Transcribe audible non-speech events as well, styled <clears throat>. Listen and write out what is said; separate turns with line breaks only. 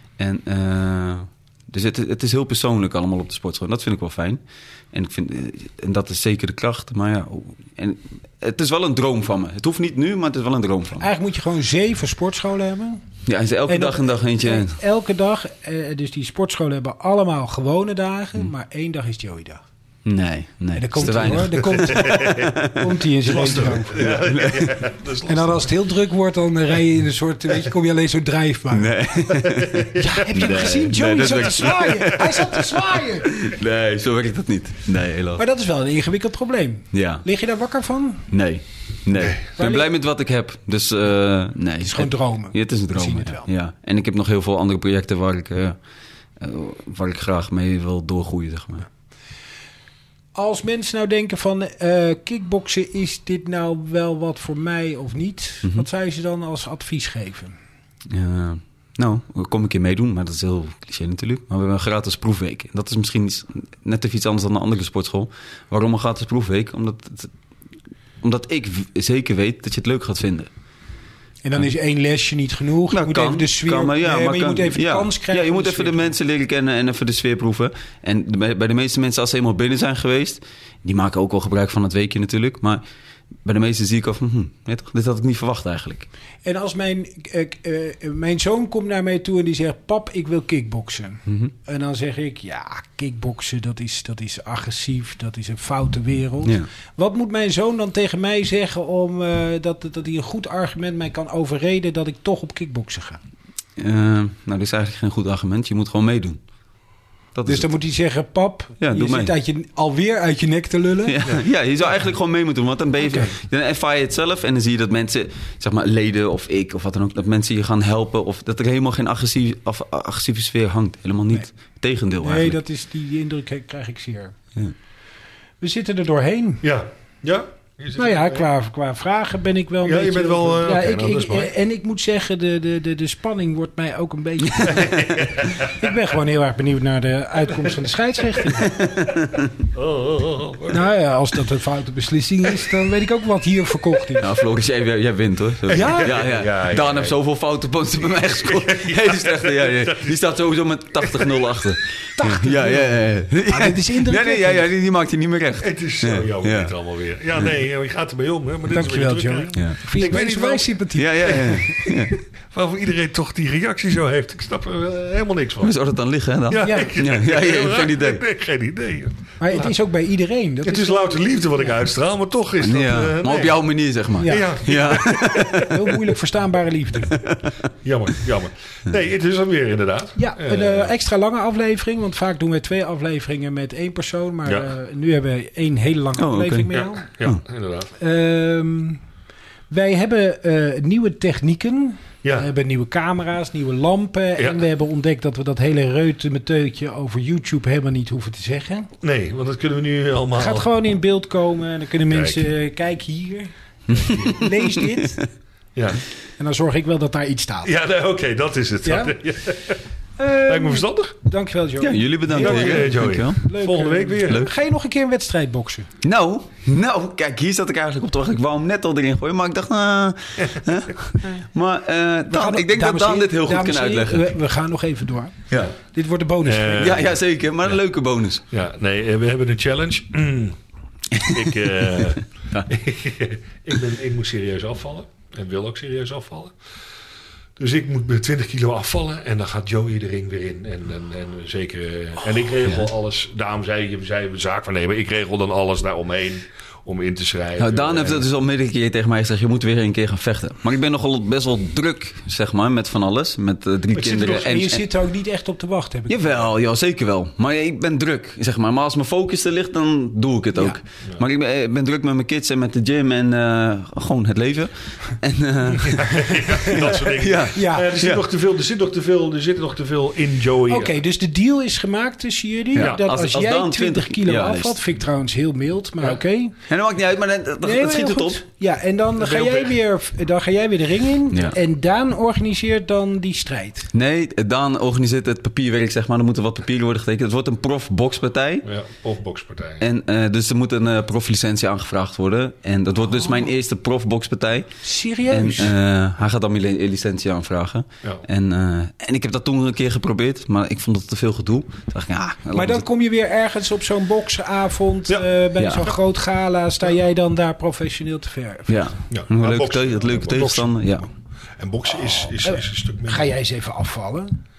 En, eh, dus het, het is heel persoonlijk allemaal op de sportschool. En dat vind ik wel fijn. En, ik vind, eh, en dat is zeker de klacht. Maar ja, hoe- en het is wel een droom van me. Het hoeft niet nu, maar het is wel een droom van me.
Eigenlijk moet je gewoon zeven sportscholen hebben.
Ja, is elke
En dan-
dag een dag eentje.
En Elke dag. eh, dus die sportscholen hebben allemaal gewone dagen.
Mhm.
Maar één dag is Joey dag.
Nee, nee.
En
dat
daar
is te
komt hij
weinig.
hoor. Daar komt,
<laughs>
komt hij in zijn
lastig.
eentje over.
Dat is
En dan als het heel druk wordt, dan eh, rij je in een soort, weet je, kom je alleen zo'n drijfbaan. <laughs>
Nee.
Ja, heb je hem
Nee,
gezien?
nee,
Joey
dat
zat te
werkt-
zwaaien. Hij zat te zwaaien.
<laughs> nee, zo werkt dat niet. Nee, helaas.
Maar dat is wel een ingewikkeld probleem.
Ja.
Lig je daar wakker van?
Nee. Nee. Ik ben
ligt-
blij met wat ik heb. Dus eh, nee. Het
is gewoon dromen.
Ja, het is een
We
droom.
zien het
ja.
wel.
Ja. En ik heb nog heel veel andere projecten waar ik, eh, eh, waar ik graag mee wil doorgroeien, zeg maar.
Als mensen nou denken van eh kickboksen, is dit nou wel wat voor mij of niet?
Mhm.
Wat zou je ze dan als advies geven?
Eh, nou, kom ik keer meedoen, maar dat is heel cliché natuurlijk. Maar we hebben een gratis proefweek. En dat is misschien iets, net even iets anders dan een andere sportschool. Waarom een gratis proefweek? Omdat, het- omdat ik w- zeker weet dat je het leuk gaat vinden.
En dan is één lesje niet genoeg. je moet
Nou, kan,
even de sfeer...
kan, maar ja,
nee, maar je
kan-
moet even de
ja.
kans krijgen.
Ja, je
om
moet even
sfeer
de
te-
mensen leren kennen en even de sfeer proeven. En de- bij bij de meeste mensen, als ze eenmaal binnen zijn geweest... die maken ook wel gebruik van het weekje natuurlijk. Maar bij de meeste zie ik al van... Hm, ja toch, dit had ik niet verwacht eigenlijk.
En als mijn, eh, eh, eh, mijn zoon komt naar mij toe en die zegt... pap, ik wil kickboksen.
Mhm.
En dan zeg ik, ja, kickboksen, dat is, dat is agressief. Dat is een foute wereld.
Ja.
Wat moet mijn zoon dan tegen mij zeggen... om eh, dat, dat hij een goed argument mij kan overreden... dat ik toch op kickboksen ga?
Eh, nou, dat is eigenlijk geen goed argument. Je moet gewoon meedoen. Dat
Dus
is
dan
het.
moet hij zeggen, pap,
Ja,
je
doe
zit
mee.
uit je, alweer uit je nek te lullen.
<laughs> Ja, ja, je zou eigenlijk gewoon mee moeten doen. Want dan, ben je,
Oké.
dan ervaar je het zelf. En dan zie je dat mensen, zeg maar leden of ik of wat dan ook... dat mensen je gaan helpen. Of dat er helemaal geen agressieve, of agressieve sfeer hangt. Helemaal niet. Tegendeel
nee,
eigenlijk.
dat is, die indruk he- krijg ik zeer.
Ja.
We zitten er doorheen.
Ja. Ja? Je zit-
Nou ja, qua, qua vragen ben ik wel een
Ja, je
beetje-
bent wel, eh,
ja,
oké,
ik,
nou, dat
ik-
is mooi.
eh, en ik moet zeggen, de, de, de, de spanning wordt mij ook een beetje...
<laughs>
ik ben gewoon heel erg benieuwd naar de uitkomst van de scheidsrechter.
Oh,
nou ja, als dat een foute beslissing is, dan weet ik ook wat hier verkocht is.
Nou, Floris, jij, jij wint hoor. Ja? Ja, ja.
ja,
Daan
ja.
heeft zoveel foute punten bij mij gescoord. Hele slechte, ja, ja. Die staat sowieso met 80-0 achter. 80 Ja, ja, ja. ja.
Ah, dit is
Nee,
indrukwekkend.
nee, ja, ja, die, die maakt hij niet meer recht.
Het is zo jammer
Ja.
dit allemaal weer. Ja, nee, je gaat ermee om. Hè, maar dit is wat je
Dankjewel,
terugkrijgt.
Joey.
Ja.
Vind
Ik weet
niet
niet wel-
sympathiek.
Ja, ja, ja.
Waarvoor iedereen toch die reactie zo heeft. Ik snap er eh, helemaal niks van.
Waar zou dat dan liggen, hè? Dan?
Ja,
Ja.
ik-
Ja, ja, ja,
<laughs>
geen idee.
Nee, geen idee.
Maar het is ook bij iedereen. Dat
Het is louter liefde wat ik uitstraal, maar toch is dat...
Ja.
eh,
Maar op
nee.
jouw manier, zeg maar.
Ja.
Ja,
Ja.
Heel moeilijk verstaanbare liefde.
jammer, jammer. Nee, het is hem weer inderdaad.
Ja,
Eh,
een eh, extra lange aflevering. Want vaak doen we twee afleveringen met één persoon. Maar
Ja.
eh, nu hebben we één hele lange
Oh, oké.
aflevering meer.
ja, ja,
Hm.
inderdaad.
Ehm, wij hebben eh, nieuwe technieken. We
Ja,
hebben nieuwe camera's, nieuwe lampen. En we hebben ontdekt dat we dat hele reutemeteutje over YouTube helemaal niet hoeven te zeggen.
nee, want dat kunnen we nu allemaal...
Het gaat gewoon in beeld komen. En dan kunnen
Kijk.
mensen eh, kijk hier. <laughs> Lees dit.
Ja,
En dan zorg ik wel dat daar iets staat.
ja nee, oké, dat is het. <laughs>
Ja?
Lijkt me
Ehm
verstandig.
dankjewel, Joe.
ja, jullie bedankt.
Dank je,
heren.
Joey.
Dankjewel.
Leuk,
Volgende
eh,
week weer.
Leuk.
Ga je nog een keer een wedstrijd boksen?
Nou, nou, kijk, hier zat ik eigenlijk op te wachten. Ik wou hem net al erin gooien, maar ik dacht... nou, hè? Maar eh
We gaan
Daan,
nog-
ik denk dat
dames en
Daan dit heel
heren,
goed
dames
kan
en heren,
uitleggen.
We, we gaan nog even door.
Ja.
Dit wordt de bonus.
Eh,
Ja, ja, zeker. Maar een leuke bonus.
Ja, nee, eh, we hebben een
<clears throat>
challenge. Mm. ik, eh, <laughs> ik, ben, ik moet serieus afvallen. En wil ook serieus afvallen. Dus ik moet met 20 kilo afvallen. En dan gaat Joey de ring weer in. En, en, en
Oh,
zeker. eh, en ik regel alles. Daarom zei je, zei je zaak van nemen. Ik regel dan alles daaromheen. om in te schrijven.
Nou, Daan
En-
eh,
heeft dat dus al meerdere keer tegen mij gezegd. Je moet weer een keer gaan vechten. Maar ik ben nogal best wel druk, zeg maar, met van alles. Met eh, drie
Maar je zit er
kinderen.
nog-
En
en-
je
en-
zit er ook niet echt op te wachten, heb ik.
Jawel, ja, zeker wel. Maar ja, ik ben druk, zeg maar. Maar als mijn focus er ligt, dan doe ik het ook. Maar ik ben, ik ben druk met mijn kids en met de gym en eh, gewoon het
<laughs>
leven. En, eh,
dat soort dingen.
<laughs> Ja.
Ja.
Eh, er, zit
Ja.
nog te veel, er zit nog te veel, er zit nog te veel in Joey.
Oké, dus de deal is gemaakt tussen jullie.
Ja,
Dat als,
als- als
jij
Daan
20 kilo
ja,
af
is-
had, vind ik trouwens heel mild, maar
Ja.
oké.
en dat maakt niet uit, maar dat, dat- dat
Nee, maar
schiet
heel
het
goed.
op.
Ja, en dan ga,
ben je
jij
op
weer, dan ga jij weer de ring in.
Ja.
En Daan organiseert dan die strijd.
Nee, Daan organiseert het papierwerk, zeg maar. Er moeten wat papieren worden getekend. Het wordt een prof-boxpartij.
Ja, of bokspartij.
En eh, dus er moet een eh, proflicentie aangevraagd worden. En dat wordt
Oh.
dus mijn eerste profboxpartij. En
Serieus?
eh, hij gaat dan mijn li- licentie aanvragen.
Ja.
En, eh, en ik heb dat toen een keer geprobeerd, maar ik vond dat te veel gedoe. Toen dacht ik, ja, laat
maar dan
het.
kom je weer ergens op zo'n boksavond
Ja.
eh, bij
Ja.
zo'n groot gala. Sta jij dan daar professioneel te ver?
Ja,
Ja,
een
maar
leuke,
boksen.
teu- het leuke
Boksen.
tegenstander. Ja.
En boksen is, is, is een stuk minder.
Ga jij eens even afvallen?